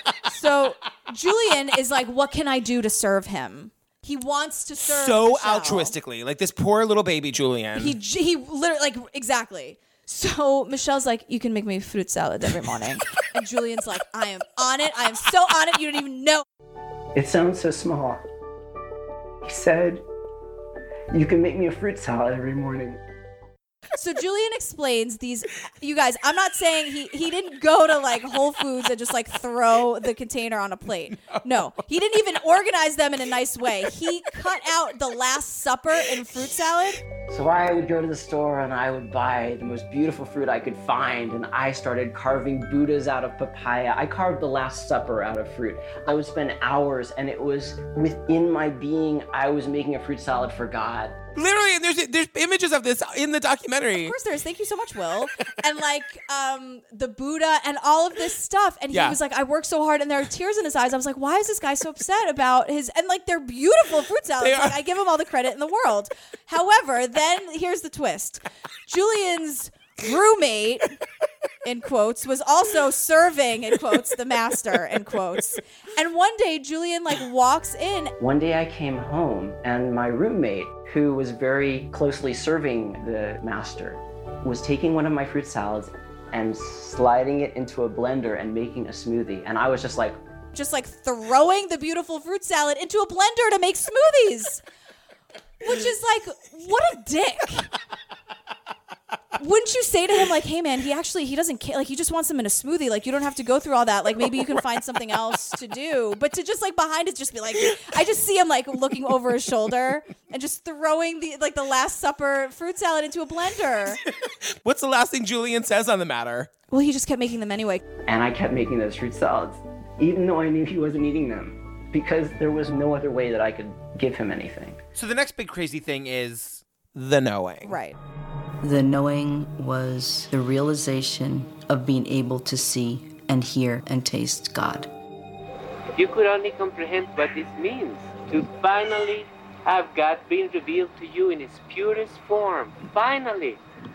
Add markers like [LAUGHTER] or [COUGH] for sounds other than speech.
So Julian is like, what can I do to serve him? He wants to serve. so Michelle. altruistically, like this poor little baby Julian. He he literally like exactly. So Michelle's like, you can make me fruit salad every morning, [LAUGHS] and Julian's like, I am on it. I am so on it. You don't even know. It sounds so small. He said, You can make me a fruit salad every morning. So Julian explains these. You guys, I'm not saying he he didn't go to like Whole Foods and just like throw the container on a plate. No, he didn't even organize them in a nice way. He cut out the Last Supper in fruit salad. So I would go to the store and I would buy the most beautiful fruit I could find, and I started carving Buddhas out of papaya. I carved the Last Supper out of fruit. I would spend hours, and it was within my being, I was making a fruit salad for God. Literally, and there's there's images of this in the documentary. Of course, there is. Thank you so much, Will. And like um the Buddha and all of this stuff. And Yeah. he was like, I worked so hard, and there are tears in his eyes. I was like, why is this guy so upset about his? And like, they're beautiful fruit salads. Like. I give him all the credit in the world. However, then here's the twist: Julian's roommate in quotes was also serving in quotes the master in quotes and one day julian like walks in One day I came home, and my roommate, who was very closely serving the master, was taking one of my fruit salads and sliding it into a blender and making a smoothie. And I was just like, just like throwing the beautiful fruit salad into a blender to make smoothies. Which is like, what a dick. Wouldn't you say to him like, "Hey man, he actually he doesn't care. Like he just wants them in a smoothie. Like you don't have to go through all that. Like maybe you can find something else to do." But to just like behind it, just be like, I just see him like looking over his shoulder and just throwing the like the Last Supper fruit salad into a blender. What's the last thing Julian says on the matter? Well, he just kept making them anyway. and I kept making those fruit salads, even though I knew he wasn't eating them, because there was no other way that I could give him anything. So the next big crazy thing is the knowing. Right. The knowing was the realization of being able to see and hear and taste God. If you could only comprehend what this means, to finally have God being revealed to you in its purest form. Finally.